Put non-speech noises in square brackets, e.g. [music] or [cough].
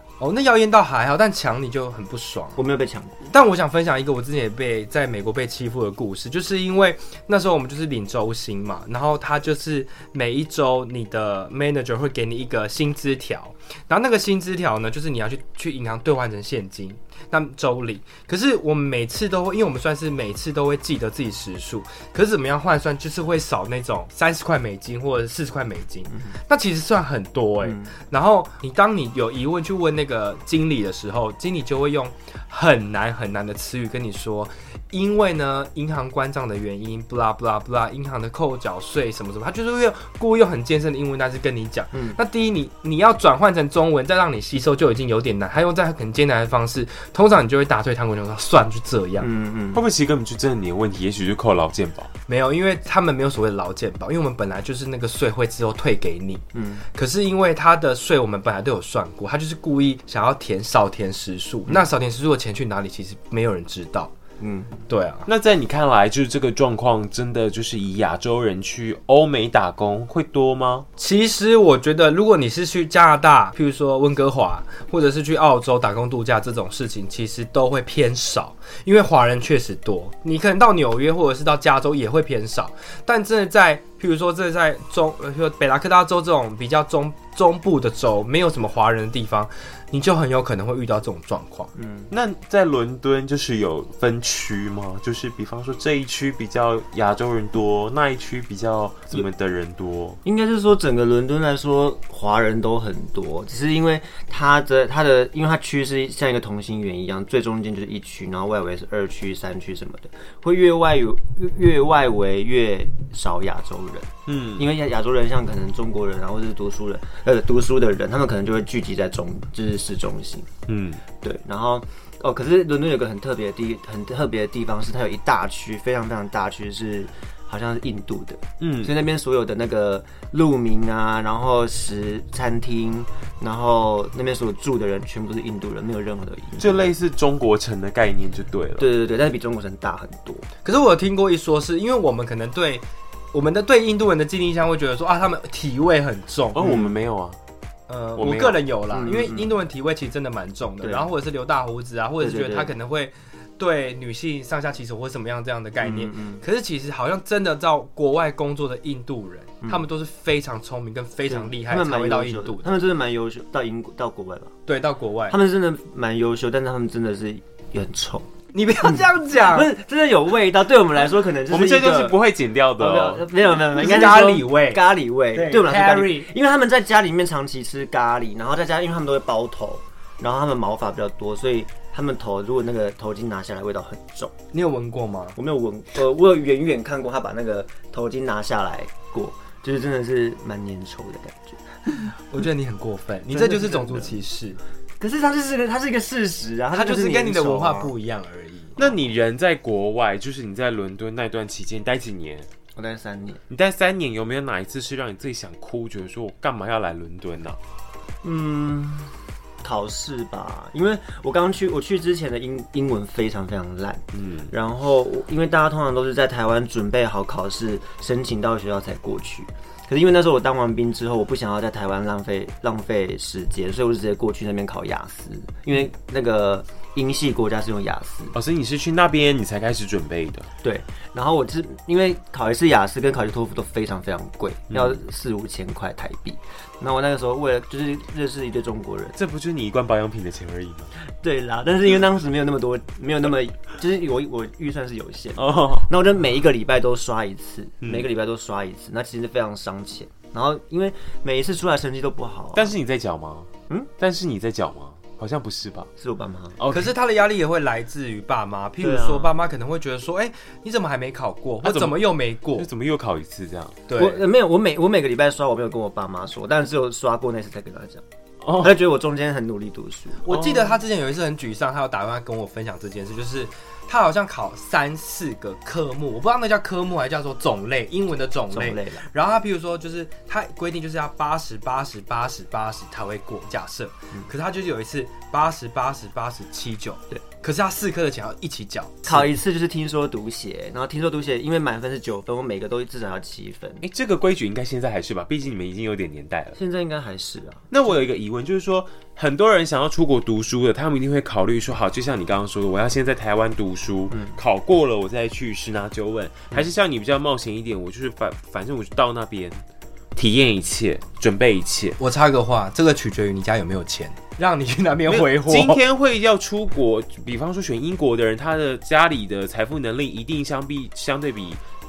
哦，那谣言倒还好，但抢你就很不爽。我没有被抢过，但我想分享一个我之前也被在美国被欺负的故事，就是因为那时候我们就是领周薪嘛，然后他就是每一周你的 manager 会给你一个薪资条，然后那个薪资条呢，就是你要去去银行兑换成现金，那周里。可是我们每次都会，因为我们算是每次都会记得自己时数，可是怎么样换算就是会少那种三十块美金或者四十块美金，那其实算很多哎、嗯然后你当你有疑问去问那个经理的时候，经理就会用很难很难的词语跟你说，因为呢银行关账的原因，blah blah blah，银行的扣缴税什么什么，他就是会用故意用很艰深的英文单词跟你讲。嗯那第一你你要转换成中文，再让你吸收就已经有点难，他用在很艰难的方式，通常你就会打退堂鼓，就说算了，就这样。会嗯嗯，不会其实根本就真的你的问题，也许就扣劳健保？没有，因为他们没有所谓的劳健保，因为我们本来就是那个税会之后退给你。嗯，可是因为他的税我们本来都有算过，他就是故意想要填少填时数。那少填时数的钱去哪里？其实没有人知道。嗯，对啊，那在你看来，就是这个状况真的就是以亚洲人去欧美打工会多吗？其实我觉得，如果你是去加拿大，譬如说温哥华，或者是去澳洲打工度假这种事情，其实都会偏少，因为华人确实多。你可能到纽约或者是到加州也会偏少，但真的在譬如说，这在中呃，譬如说北达科他州这种比较中中部的州，没有什么华人的地方，你就很有可能会遇到这种状况。那在伦敦就是有分区吗？就是比方说这一区比较亚洲人多，那一区比较怎么的人多？应该是说整个伦敦来说，华人都很多，只是因为它的它的，因为它区是像一个同心圆一样，最中间就是一区，然后外围是二区、三区什么的，会越外有越越外围越少亚洲人。嗯，因为亚亚洲人像可能中国人啊，或者是读书人，呃，读书的人，他们可能就会聚集在中，就是市中心。嗯，对，然后哦，可是伦敦有个很特别的地，很特别的地方是它有一大区，非常非常大区是好像是印度的，嗯所以那边所有的那个路名啊，然后食餐厅，然后那边所住的人全部是印度人，没有任何的移民。就类似中国城的概念就对了。对对对，但是比中国人大很多。可是我有听过一说是，因为我们可能对我们的对印度人的既定印象会觉得说啊，他们体味很重。哦，我们没有啊。呃，我我没有个人有啦，嗯因为嗯印度人体味其实真的蛮重的，对然后或者是留大胡子啊，或者是对对觉得他对可能会对女性上下其手或什么样这样的概念。嗯，可是其实好像真的到国外工作的印度人，嗯他们都是非常聪明跟非非常厉害才会到印度的。他们真的蛮优秀，到英国到国外吧。对，到国外他，们真的蛮优秀，但是他们真的是也很臭，你不要这样讲不，是真的有味道。对我们来说，可能就是我们这一个都是不会剪掉的、哦哦。没有没有没有没有，应该是咖说喱味。咖喱味，对对我们来说咖 curry 喱，因为他们在家里面长期吃咖喱，然后在家因为他们都会包头，然后他们毛发比较多，所以他们头如果那个头巾拿下来，味道很重。你有闻过吗？我没有闻，呃，我有远远看过他把那个头巾拿下来过，就是真的是蛮粘稠的感觉。我觉得你很过分，你真这的就是是真种的族歧视，可是它就是个，它是一个事实啊，它就就是跟你的文化粘稠啊。不一样而已。那你人在国外，就是你在伦敦那段期间待几年？我待三年，你待三年，有没有哪一次是让你最想哭，觉得说我干嘛要来伦敦啊呢、嗯，考试吧，因为我刚去，我去之前的英英文非常非常烂，嗯，然后我因为大家通常都是在台湾准备好考试，申请到学校才过去。可是因为那时候我当完兵之后，我不想要在台湾浪费浪费时间，所以我就直接过去那边考雅思，因为那个英系国家是用雅思。老师，哦你是去那边你才开始准备的？对，然后我是因为考一次雅思跟考一次托福都非常非常贵，要四五千块台币。那我那个时候为了就是认识一堆中国人，这不就是你一罐保养品的钱而已吗？对啦，但是因为当时没有那么多，没有那么，就是我我预算是有限，哦，那我就每一个礼拜都刷一次，嗯每个礼拜都刷一次，那其实非常伤钱。然后因为每一次出来成绩都不好啊、但是你在缴吗？嗯嗯，但是你在缴吗？好像不是吧？是我爸妈。哦，可是他的压力也会来自于爸妈，譬如对啊说爸妈可能会觉得说，哎、你怎么还没考过，啊或怎么又没过就？怎么又考一次这样？对，我、呃没有，我每我每个礼拜刷，我没有跟我爸妈说，但是只有刷过那次才跟他讲。哦他就觉得我中间很努力读书，我记得他之前有一次很沮丧，他有打电话跟我分享这件事，就是他好像考三四个科目，我不知道那叫科目还是叫做种类，英文的种种类。类了。然后他比如说就是他规定就是要八十八十八十八十才会过，假设，可是他就是有一次八十八十八十七九，嗯对，可是他四科的钱要一起缴，考一次就是听说读写，然后听说读写，因为满分是九分，我每个都至少要七分。 [laughs] 哎，这个规矩应该现在还是吧？毕竟你们已经有点年代了。现在应该还是啊，那我有一个疑问，就是说，很多人想要出国读书的，他们一定会考虑说，好，就像你刚刚说的，我要先在台湾读书，考过了我再去十拿九稳，还是像你比较冒险一点，我就是反反正我就到那边体验一切，准备一切。我插个话，这个取决于你家有没有钱，让你去那 [laughs] 边挥霍。？今天会要出国，比方说选英国的人，他的家里的财富能力一定相比相对比